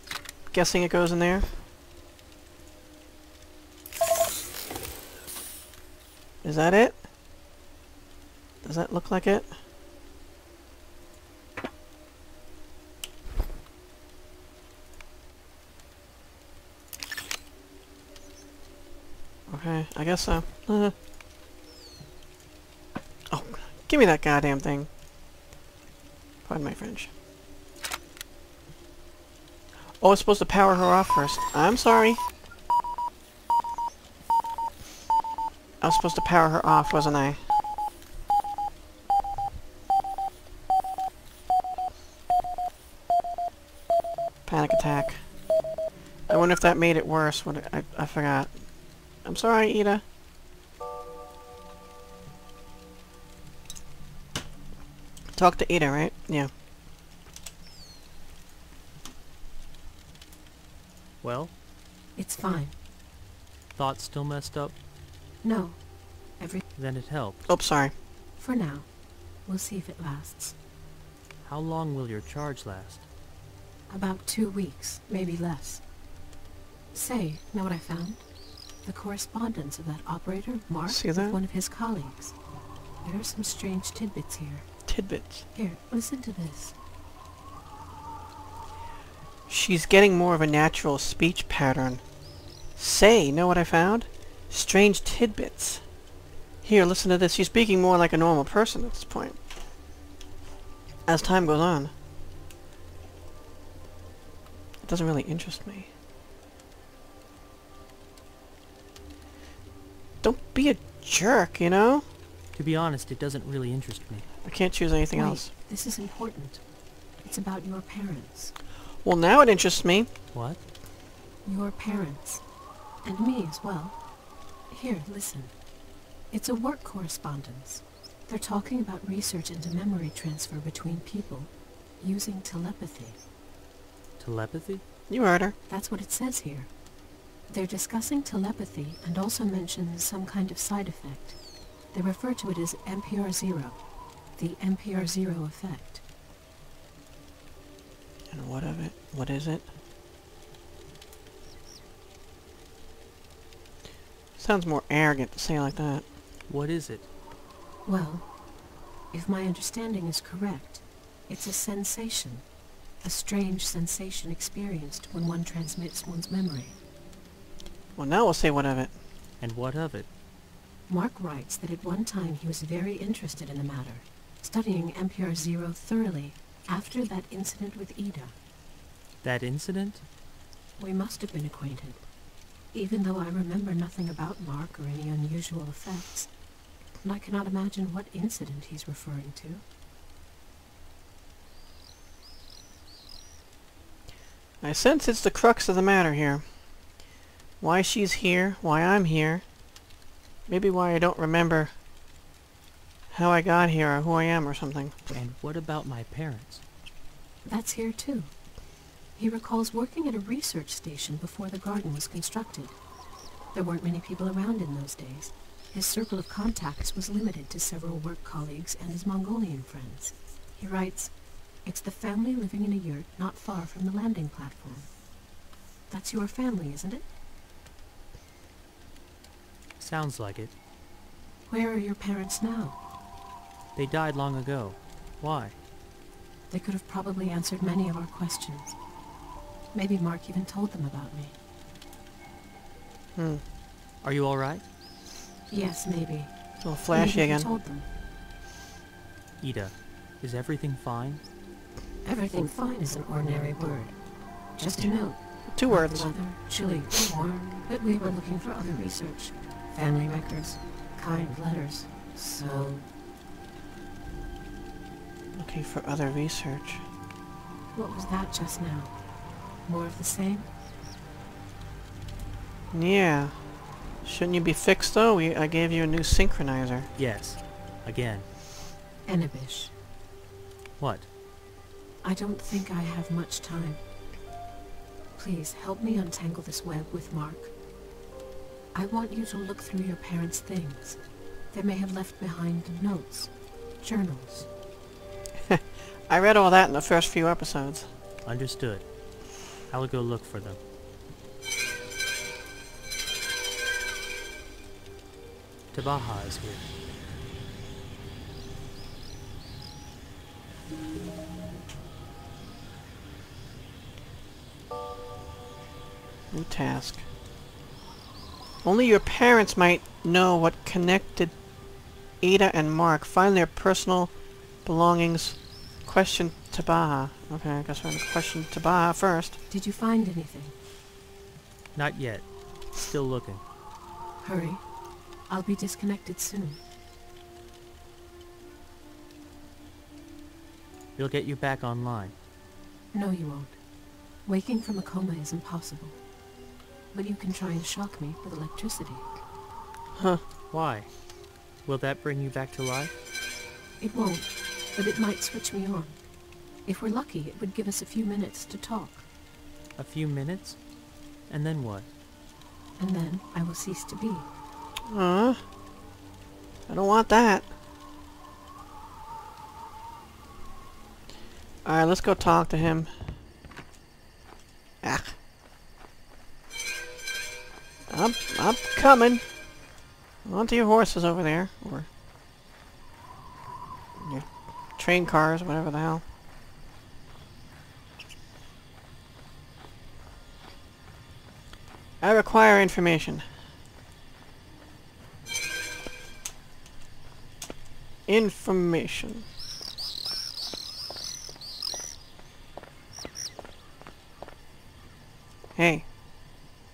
guessing it goes in there. Is that it? Does that look like it? Okay, I guess so. Uh. Oh, give me that goddamn thing. Pardon my French. Oh, I was supposed to power her off first. I'm sorry. I was supposed to power her off, wasn't I? Panic attack. I wonder if that made it worse. What I, I forgot. I'm sorry, Ida. Talk to Ada, right? Yeah. Well, It's fine. thoughts still messed up? No. Every... Then it helped. Oh, sorry. For now. We'll see if it lasts. How long will your charge last? About two weeks, maybe less. Say, know what I found? The correspondence of that operator, Mark, See with one of his colleagues. There are some strange tidbits here. Tidbits. Here, listen to this. She's getting more of a natural speech pattern. Say, know what I found? Strange tidbits. Here, listen to this. She's speaking more like a normal person at this point. As time goes on. It doesn't really interest me. Don't be a jerk, you know? To be honest, it doesn't really interest me. I can't choose anything Wait, else. this is important. It's about your parents. Well, now it interests me. What? Your parents. And me as well. Here, listen. It's a work correspondence. They're talking about research into memory transfer between people using telepathy. Telepathy? You heard her. That's what it says here. They're discussing telepathy and also mention some kind of side effect. They refer to it as MPR0, the MPR0 effect. And what of it? What is it? Sounds more arrogant to say like that. What is it? Well, if my understanding is correct, it's a sensation. A strange sensation experienced when one transmits one's memory. Well, now we'll say what of it. And what of it? Mark writes that at one time he was very interested in the matter, studying MPR-0 thoroughly after that incident with Ida. That incident? We must have been acquainted. Even though I remember nothing about Mark or any unusual effects. And I cannot imagine what incident he's referring to. I sense it's the crux of the matter here. Why she's here, why I'm here. Maybe why I don't remember how I got here or who I am or something. And what about my parents? That's here too. He recalls working at a research station before the garden was constructed. There weren't many people around in those days. His circle of contacts was limited to several work colleagues and his Mongolian friends. He writes, It's the family living in a yurt not far from the landing platform. That's your family, isn't it? Sounds like it. Where are your parents now? They died long ago. Why? They could have probably answered many of our questions. Maybe Mark even told them about me. Hmm. Are you alright? Yes, maybe. It's a little flashy maybe again. told them. Ida, is everything fine? Everything fine is an ordinary word. Just a note. Two words. Weather, chilly, warm, but we were looking for other research. Family records, kind letters. So, Looking for other research. what was that just now? More of the same? Yeah. Shouldn't you be fixed though? We, I gave you a new synchronizer. Yes. Again. Enebish. What? I don't think I have much time. Please help me untangle this web with Mark. I want you to look through your parents' things. They may have left behind notes, journals. I read all that in the first few episodes. Understood. I'll go look for them. Tabaha is here. New task. Only your parents might know what connected Ada and Mark. Find their personal belongings. Question Tabaha. Okay, I guess we're gonna question Tabaha first. Did you find anything? Not yet. Still looking. Hurry. I'll be disconnected soon. We'll get you back online. No, you won't. Waking from a coma is impossible. But you can try and shock me with electricity. Huh. Why? Will that bring you back to life? It won't. but it might switch me on. If we're lucky, it would give us a few minutes to talk, A few minutes? And then what? and then I will cease to be. Huh? I don't want that. Alright, let's go talk to him. I'm, I'm coming. Onto your horses over there. Or your train cars, whatever the hell. I require information. Information. Hey.